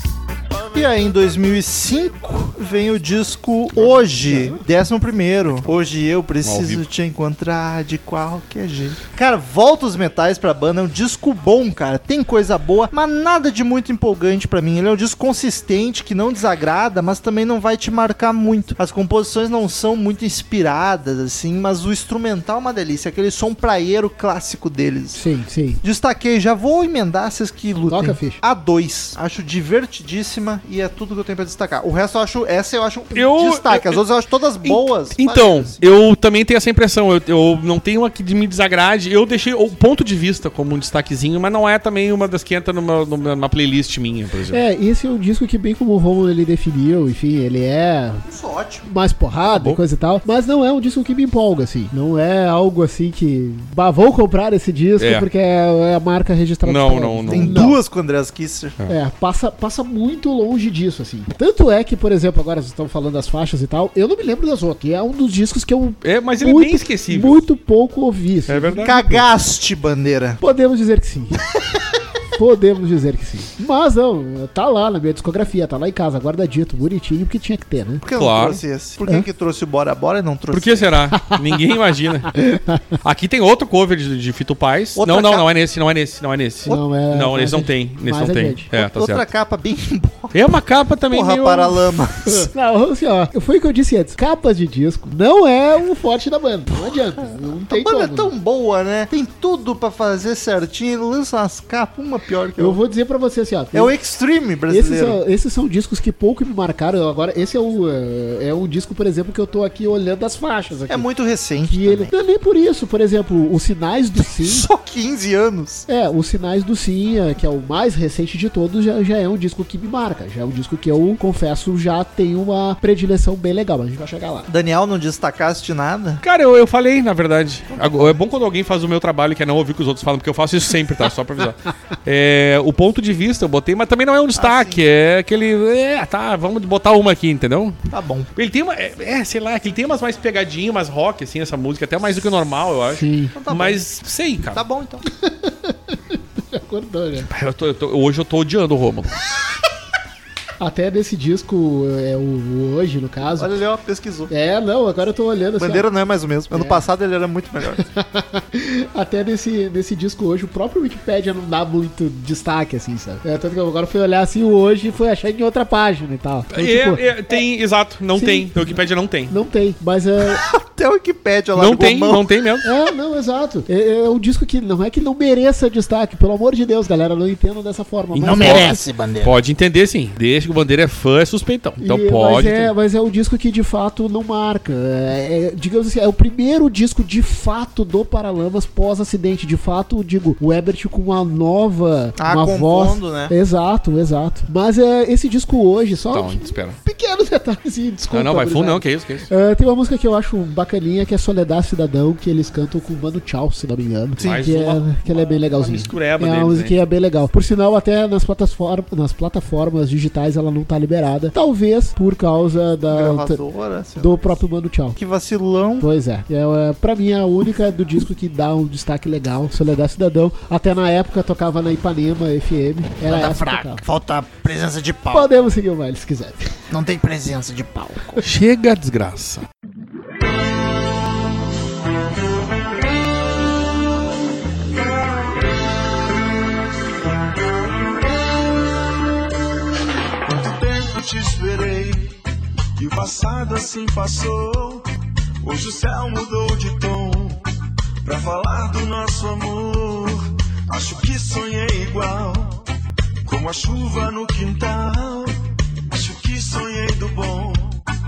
em 2005 vem o disco Hoje, 11. Hoje eu Ao preciso vivo. te encontrar de qualquer jeito. Cara, volta os metais pra banda, é um disco bom, cara. Tem coisa boa, mas nada de muito empolgante pra mim. Ele é um disco consistente, que não desagrada, mas também não vai te marcar muito. As composições não são muito inspiradas, assim, mas o instrumental é uma delícia. Aquele som praieiro clássico deles. Sim, sim. Destaquei, já vou emendar vocês que lutem. Toca, ficha. A2. Acho divertidíssima e é tudo que eu tenho pra destacar. O resto eu acho. Essa eu acho um Eu- destaque. eu- As outras eu acho todas boas. assim. Então, parecidas. eu também tenho essa impressão. Eu, eu não tenho uma que me desagrade. Eu deixei o ponto de vista como um destaquezinho, mas não é também uma das que entra numa, numa, numa playlist minha, por exemplo. É, esse é um disco que, bem como o Romulo ele definiu, enfim, ele é Isso é ótimo. mais porrada Tá Bom. e coisa e tal, mas não é um disco que me empolga, assim. Não é algo assim que. Bah, vou comprar esse disco É. porque é é a marca registrada. Não, dos não, caras. não. Tem duas com o Andreas Kisser. É, passa, passa muito longe disso, assim. Tanto é que, por exemplo, agora vocês estão falando das faixas e tal, eu não me lembro das outras. E é um dos discos que eu É, mas ele é bem esquecível. muito pouco ouvi. assim. É verdade. Cagaste, bandeira. Podemos dizer que sim. Podemos dizer que sim. Mas não, tá lá na minha discografia, tá lá em casa, guardadito, bonitinho, porque tinha que ter, né? Por que Claro. assim, não trouxe esse? Por que, que trouxe o Bora Bora e não trouxe Por que será? Ninguém imagina. Aqui tem outro cover de, de Fito Paz. Outra não, não, capa. não é nesse, não é nesse, não é nesse. Não, é- Não, nesse não mais tem. adiante. Nesse não Mais tem. adiante. É, tá Outra certo. capa bem boa. É uma capa também Porra, meio... Paralama. Não, assim, ó, foi o que eu disse antes. Capas de disco não é o forte da banda. Não adianta. Não A tem banda é como. tão boa, né? Tem tudo pra fazer certinho. Lança umas capas, uma pior que a Eu outra. vou dizer pra você assim, ó. É o Extreme esses, brasileiro. são, esses são discos que pouco me marcaram. Agora, esse é o é, é um disco, por exemplo, que eu tô aqui olhando as faixas aqui. É muito recente. que ele. é também. Não, é nem por isso, por exemplo, os sinais do sim. Só 15 anos. É, os sinais do sim, é, que é o mais recente de todos, já, já é um disco que me marca. Já é um disco que eu confesso já tem uma predileção bem legal, mas a gente vai chegar lá. Daniel, não destacaste nada? Cara, eu, eu falei, na verdade. Agora, É bom quando alguém faz o meu trabalho que é não ouvir o que os outros falam, porque eu faço isso sempre, tá? Só pra avisar. É, o ponto de vista eu botei, mas também não Ah, é um destaque. é aquele. É, tá, vamos botar uma aqui, entendeu? Tá bom. Ele tem uma. É, é, sei lá, que ele tem umas mais pegadinhas, umas rock, assim, essa música, até mais do que o normal, eu acho. Sim, Então tá mas sei, bom. cara. Tá bom, então. acordou, né? Eu tô- eu tô- hoje eu tô odiando o Romulo. Até nesse disco, é o, o hoje, no caso. Olha ali, ó, pesquisou. É, não, agora eu tô olhando assim. ó. Bandeira não é mais o mesmo. Ano É. passado ele era muito melhor. Até nesse, nesse disco hoje, o próprio Wikipedia não dá muito destaque, assim, sabe? É, tanto que eu agora fui olhar assim o hoje e fui achar em outra página e tal. Então, tipo, É, é, tem, exato, não Sim. tem. No Wikipedia não tem. Não tem, mas é. Até o Wikipedia lá Não tem, não tem mesmo. É, não, exato. É, é um disco que não é que não mereça destaque, pelo amor de Deus, galera, não entendo dessa forma. E mas- não merece, bandeira. Pode entender sim. Deixa que o Bandeira é fã, é suspeitão. Então E- pode. Mas é, entender. mas é um disco que de fato não marca. É, é, digamos assim, é o primeiro disco de fato do Paralamas pós-acidente. De fato, digo, o Ebert com uma nova. Ah, uma compondo, voz. né? Exato, exato. Mas é, esse disco hoje, só Então, um espera. pequeno detalhezinho, desculpa. não, não, vai full gurizada. não, que isso, que isso. Ah, tem uma música que eu acho bacaninha que é Soledad Cidadão, que eles cantam com o Mano Tchau, se não me engano. Sim. Mais que, é, uma- que ela é bem legalzinha. mistureba é uma deles, musiquinha bem legal. Por sinal, até nas plataformas, nas plataformas digitais ela não tá liberada. Talvez por causa da, Gravadora, sei lá. do próprio Mano Tchau. Que vacilão. Pois é. é, é, pra mim é a única do disco que dá um destaque legal, Soledad Cidadão. Até na época tocava na Ipanema FM. Era Tá essa que fraca. tocava. Falta presença de pau. Podemos seguir o baile se quiser. Não tem presença de pau. Chega a desgraça. Quanto tempo te esperei e o passado assim passou. Hoje o céu mudou de tom pra falar do nosso amor. Acho que sonhei igual, como a chuva no quintal. Acho que sonhei do bom.